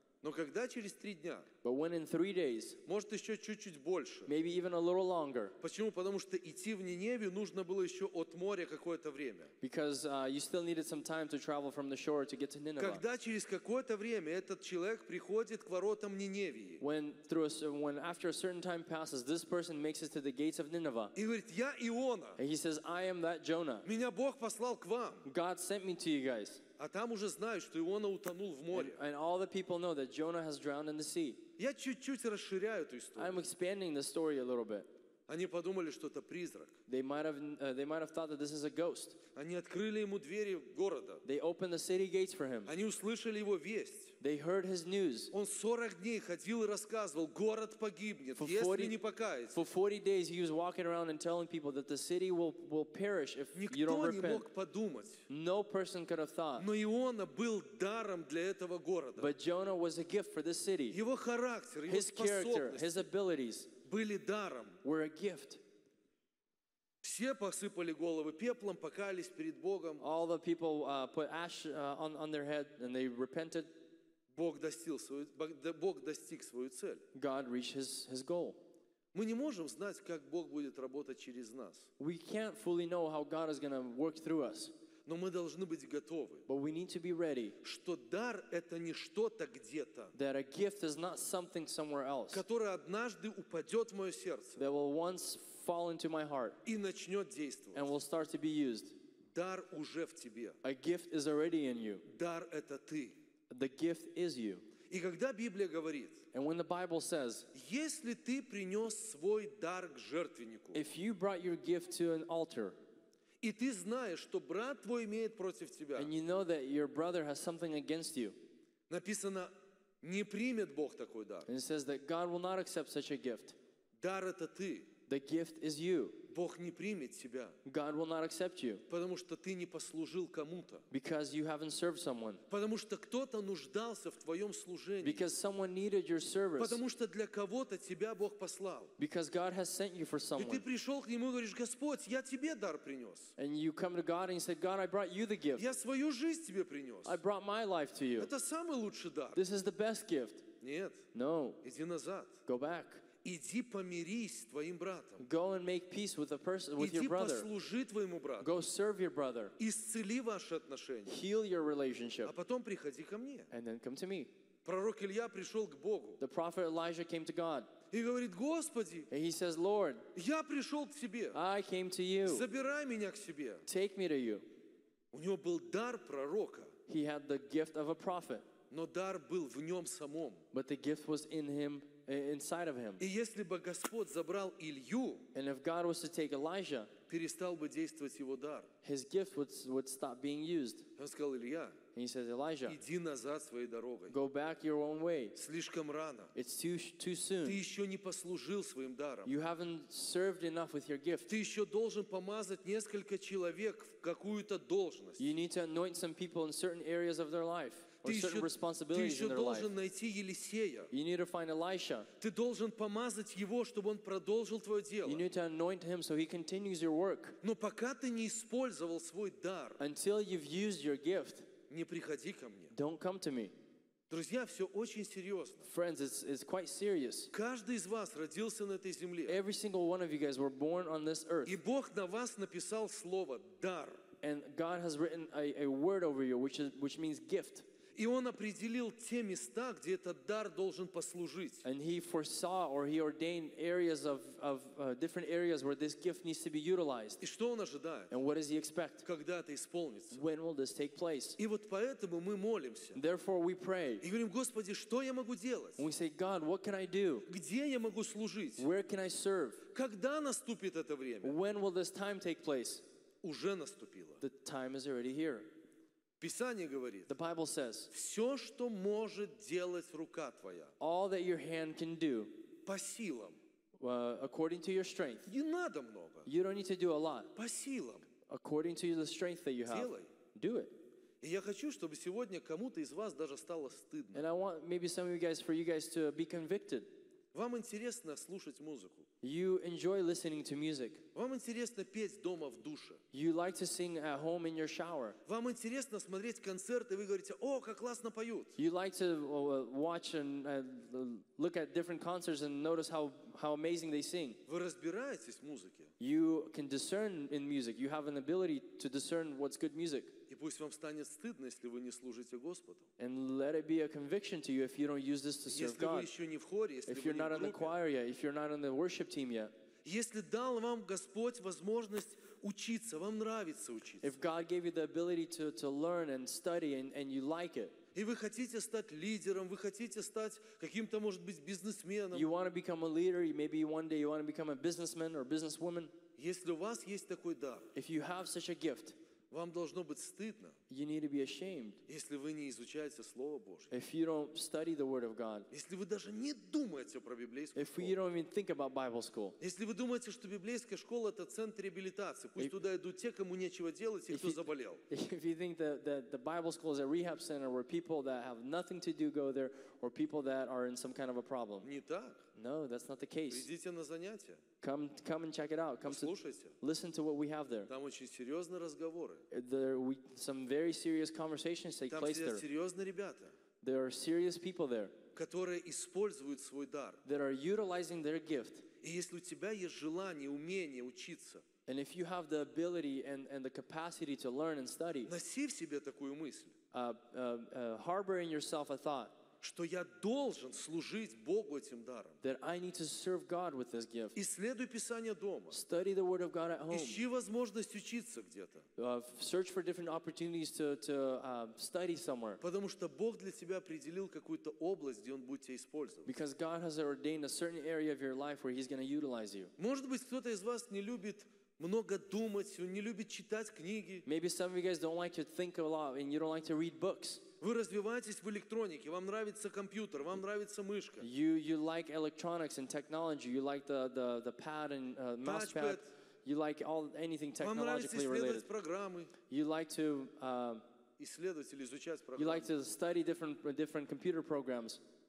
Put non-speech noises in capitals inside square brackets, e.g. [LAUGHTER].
Но когда через три дня, But when in three days, может еще чуть-чуть больше. maybe even a little longer, Почему? Потому что идти в Ниневию нужно было еще от моря какое-то время. because uh, you still needed some time to travel from the shore to get to Nineveh. Когда через какое-то время этот человек приходит к воротам Ниневии When, through a, s- when after a certain time passes, this person makes it to the gates of Nineveh. и говорит, я Иона, And he says, I am that Jonah. меня Бог послал к вам. God sent me to you guys. А там уже знают, что Иона утонул в And, море. and all the people know that Jonah has drowned in the sea. Я чуть-чуть расширяю эту историю. I'm expanding the story a little bit. Они подумали, что это призрак. They might have uh, they might have thought that this is a ghost. Они открыли ему двери города. They opened the city gates for him. Они услышали его весть. They heard his news. Он 40 дней ходил и рассказывал, город погибнет, For если 40 не покаяться. For 40 days he was walking around and telling people that the city will, will perish if you don't Никто не repent. мог подумать. No person could have thought. Но Иона был даром для этого города. But Jonah was a gift for this city. Его характер, его His character, способности his abilities были даром. were a gift. Все посыпали головы пеплом, покаялись перед Богом. All the people uh, put ash uh, on, on their head and they repented. Бог достиг, свою, Бог- да- Бог достиг свою цель. God reached his, his goal. Мы не можем знать, как Бог будет работать через нас. We can't fully know how God is going to work through us, Но мы должны быть готовы, but we need to be ready что дар – это не что-то где-то, that a gift is not something somewhere else которое однажды упадет в мое сердце that will once fall into my heart и начнет and действовать. will start to be used. Дар уже в тебе. A gift is already in you. Дар – это ты. The gift is you. И когда Библия говорит, And when the Bible says, если ты принес свой дар к жертвеннику, if you brought your gift to an altar и ты знаешь, что брат твой имеет против тебя, and you know that your brother has something against you, написано, не примет Бог такой дар. and it says that God will not accept such a gift, Дар – это ты. the gift is you. Бог не примет тебя, God will not accept you потому что ты не послужил кому-то. because you haven't served someone, Потому что кто-то нуждался в твоем служении. because someone needed your service, Потому что для кого-то тебя Бог послал. because God has sent you for И ты someone. пришел к нему и говоришь, Господь, я тебе дар принес. And you come to God and you said, God, I brought you the gift. Я свою жизнь тебе принес. I brought my life to you. Это самый лучший дар. This is the best gift. Нет, No, иди назад. go back. Иди помирись с твоим братом. Go and make peace with the person with Иди your brother. послужи твоему брату. Go serve your brother. Исцели ваши отношения. Heal your А relationship потом приходи ко мне. and then come to me. Пророк Илья пришел к Богу The prophet Elijah came to God и говорит, Господи, and he says, "Lord, я пришел к тебе. I came to you. Забирай меня к себе. Take me to you." У него был дар пророка, He had the gift of a prophet, но дар был в нем самом. but the gift was in him i- inside of him. И если бы Господь забрал Илью, And if God was to take Elijah, перестал бы действовать его дар. his gift would s- would stop being used. Он сказал, Илья, And he says, "Elijah, иди назад своей дорогой. go back your own way. Слишком рано. It's too sh- too Ты soon. еще не послужил своим даром. You haven't served enough with your gift." Ты еще должен помазать несколько человек в какую-то должность. You need to anoint some people in certain areas of their life or Ты certain еще, ты responsibilities еще in their life. должен найти Елисея. You need to find Elisha. Ты должен помазать его, чтобы он продолжил твое You дело. need to anoint him so he continues your work. Но пока ты не использовал свой дар, Until you've used your gift, не приходи ко мне. don't come to me. Друзья, все очень серьезно. Friends, it's, it's quite serious. Каждый из вас родился на этой земле. Every single one of you guys were born on this earth, И Бог на вас написал слово «дар». and God has written a, a word over you, which, is, which means gift. И Он определил те места, где этот дар должен послужить. And He foresaw or He ordained areas of, of uh, different areas where this gift needs to be utilized. И что Он ожидает, And what does He expect? когда это исполнится? When will this take place? И вот поэтому мы молимся. Therefore, we pray. И говорим, Господи, что я могу делать? And we say, God, what can I do? Где я могу служить? Where can I serve? Когда наступит это время? When will this time take place? Уже наступило. The time is already here. Писание говорит, The Bible says, все, что может делать рука твоя, all that your hand can do, по силам. uh, according to your strength. Не надо много. You don't need to do a lot. По силам. According to the strength that you have, Делай. do it. И я хочу, чтобы сегодня кому-то из вас даже стало стыдно. And I want maybe some of you guys, for you guys to be convicted. Вам интересно слушать музыку. You enjoy listening to music. Вам интересно петь дома в душе. You like to sing at home in your shower. Вам интересно смотреть концерты, и вы говорите, о, как классно поют. You like to uh, watch and uh, look at different concerts and notice how, how amazing they sing. Вы разбираетесь в музыке. You can discern in music. You have an ability to discern what's good music. И pусть вам станет стыдно, если вы не служите Господу. And let it be a conviction to you if you don't use this to serve Если God. вы еще не в хоре, если If вы you're не not в in the группе. choir yet, if you're not on the worship team yet, Если дал вам Господь возможность учиться, вам нравится учиться. if God gave you the ability to, to learn and study and, and you like it, И вы хотите стать лидером, вы хотите стать каким-то, может быть, бизнесменом. You want to become a leader. You, maybe one day you want to become a businessman or businesswoman. Если у вас есть такой дар, If you have such a gift, вам должно быть стыдно, you need to be ashamed. если вы не изучаете Слово Божье. If you don't study the Word of God, Если вы даже не думаете про библейскую if you школу. don't even think about Bible school, [LAUGHS] Если вы думаете, что библейская школа – это центр реабилитации, пусть If- туда идут те, кому нечего делать и If кто you- заболел. if you think that, that the Bible school is a rehab center where people that have nothing to do go there or people that are in some kind of a problem, Не так. no, that's not the case. Придите на занятия, Come, come and check it out. Come to, послушайте. listen to what we have there. Там очень серьезные разговоры. There, we, some very serious conversations take Там place there. сидят серьезные ребята, There are serious people there которые используют свой дар. that are utilizing their gift. И если у тебя есть желание, умение учиться, And if you have the ability and, and the capacity to learn and study, носи в себе такую мысль, uh, uh, uh, harbor in yourself a thought что я должен служить Богу этим даром. that I need to serve God with this gift. Исследуй Писание дома. Study the Word of God at home. Ищи возможность учиться где-то. Uh, search for different opportunities to, to uh, study somewhere. Потому что Бог для тебя определил какую-то область, где Он будет тебя использовать. Because God has ordained a certain area of your life where He's going to utilize you. Может быть, кто-то из вас не любит много думать, он не любит читать книги. Maybe some of you guys don't like to think a lot and you don't like to read books. Вы развиваетесь в электронике, вам нравится компьютер, вам нравится мышка. You you like electronics and technology. You like the the, the pad and uh, mouse pad. Touchpad. You like all anything Вам нравится technologically related. исследовать программы, You like to um, исследовать или изучать you программы. like to study different different computer programs.